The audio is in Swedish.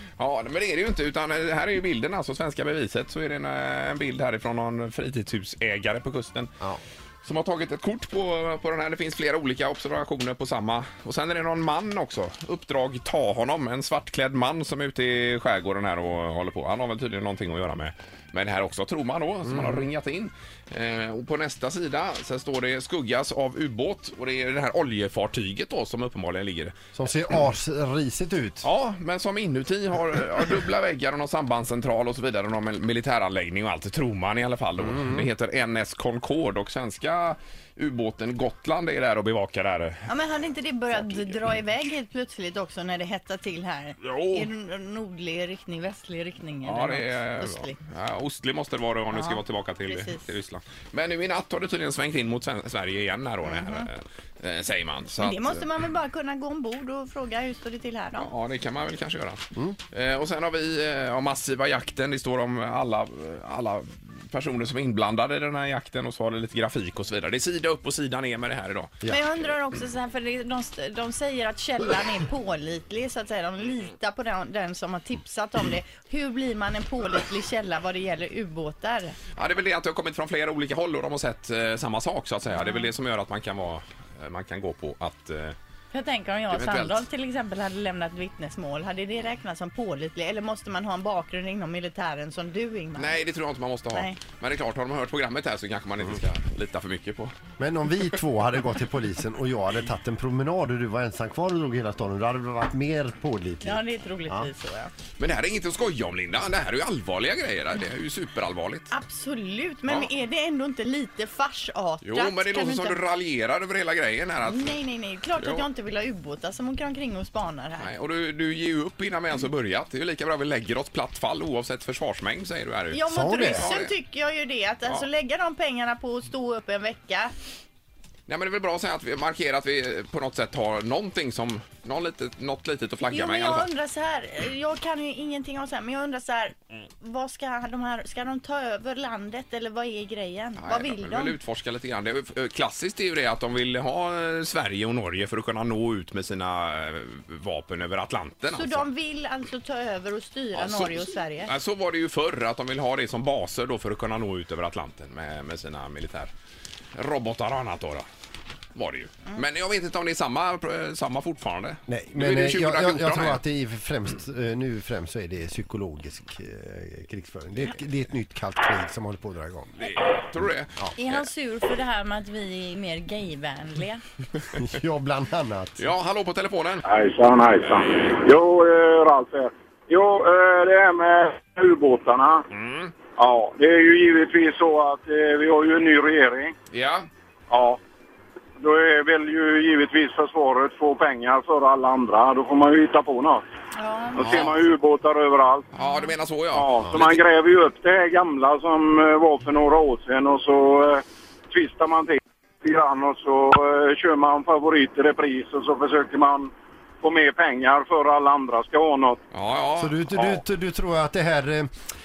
Ja, men det är det ju inte. Utan eh, här är ju bilden, alltså svenska beviset. Så är det en, eh, en bild härifrån någon fritidshusägare på kusten. Ja. Som har tagit ett kort på, på den här. Det finns flera olika observationer på samma. Och sen är det någon man också. Uppdrag ta honom. En svartklädd man som är ute i skärgården här och håller på. Han har väl tydligen någonting att göra med, med det här också, tror man då. Som man har ringat in. Eh, och på nästa sida sen står det skuggas av ubåt. Och det är det här oljefartyget då som uppenbarligen ligger Som ser asrisigt ut. Ja, men som inuti har, har dubbla väggar och någon sambandscentral och så vidare och någon mil- militäranläggning och allt. Det tror man i alla fall. då. Mhm. Det heter NS Concorde och svenska ubåten Gotland är där och bevakar det här. Ja, men hade inte det börjat dra iväg helt plötsligt också när det hettar till här? Jo. I n- nordlig riktning, västlig riktning Ja, eller det är, något östlig. ja, Ostlig måste det vara om du ska Ja, vara tillbaka till, precis. till Ryssland. Men nu i natt har det tydligen svängt in mot Sven- Sverige igen här då, det här, eh, säger man. Så Mhm. Men det att- eh, måste man väl bara kunna gå ombord och fråga hur står det till här då? Ja, det kan man väl kanske göra. Eh, och sen har vi eh, ja, massiva jakten. Det står om alla, alla personer som är inblandade i den här jakten och så har det lite grafik och så vidare. Det är sida upp och sida ner med det här idag. Ja. Men jag undrar också så här, för det- de, st- de säger att källan är pålitlig så att säga. De litar på den, den som har tipsat om det. Hur blir man en pålitlig källa vad det gäller ubåtar? Ja, det är väl det att det har kommit från flera olika håll och de har sett eh, samma sak så att säga. Det är väl det som gör att man kan vara eh, man kan gå på att... Eh, Jag tänker om jag och Eventuellt. Sandholt till exempel hade lämnat vittnesmål. Hade det räknats som pålitlig? Eller måste man ha en bakgrund inom militären som du Ingmar? nej, det tror jag inte man måste ha. Nej. Men det är klart, har de hört programmet här så kanske man inte ska lita för mycket på. Men om vi två hade gått till polisen och jag hade tagit en promenad och du var ensam kvar och drog hela staden, då hade du varit mer pålitlig. Ja, det är troligtvis så ja. Men det här är inget att skoja om, Linda. Det här är ju allvarliga grejer. Det är ju superallvarligt. Absolut, men Ja. är det ändå inte lite farsartat? Jo, men det Kan låter du som inte- du raljerar över hela grejen här. Att Nej, nej, nej. Klart Jo. att jag inte vill ha ubåtar som åker omkring och spanar här. Nej, och du, du ger ju upp innan vi ens har börjat. Det är ju lika bra vi lägger oss platt fall oavsett försvarsmängd säger du här. Ja, Sa mot Ja, det? det. ryssen tycker jag ju det. Att alltså Ja. lägga de pengarna på att stå upp en vecka. Nej men det är väl bra att säga att vi markerar att vi på något sätt har någonting som, någon litet, något litet att flagga Jo, med men i alla jag fall. undrar så här. eh, Jag kan ju ingenting om så här, men jag undrar så här. Mm. Vad ska de här, ska de ta över landet eller vad är grejen? vad Nej, vill de vill de? utforska lite grann. Det, är ju- eh, klassiskt är ju det att de vill ha eh, Sverige och Norge för att kunna nå ut med sina eh, vapen över Atlanten. Så alltså. de vill alltså ta över och styra Ja, så- Norge och Sverige? Ja, så var det ju förr, att de vill ha det som baser då för att kunna nå ut över Atlanten med, med sina militärrobotar och annat då. då. Var det ju. Mm. Men jag vet inte om det är samma, eh, samma fortfarande. Nej, Nu är men det eh, ju jag, jag, jag 2014 tror här. att det är främst, eh, nu främst så är det psykologisk eh, krigsföring. Det är, ett- det är ett nytt kallt krig som håller på att dra igång. Det- Tror du det? Är han sur för det här med att vi är mer gayvänliga? Ja, bland annat. Ja, hallå på telefonen. Hejsan, hejsan. Jo, eh, Ralf här. Jo, eh, det här med ubåtarna. Ja, det är ju givetvis så att eh, vi har ju en ny regering. Ja, Ja. Då är väl ju givetvis försvaret få pengar före alla andra. Då får man ju hitta på något. Ja, Då ser man ju ubåtar överallt. ja du menar så ja. Ja, så man gräver ju upp det här gamla som eh, var för några år sedan och så eh, tvistar man till lite grann och så eh, kör man favorit i repris och så försöker man få mer pengar för alla andra ska ha något. Ja, ja. Så du, du, du, du tror att det här eh,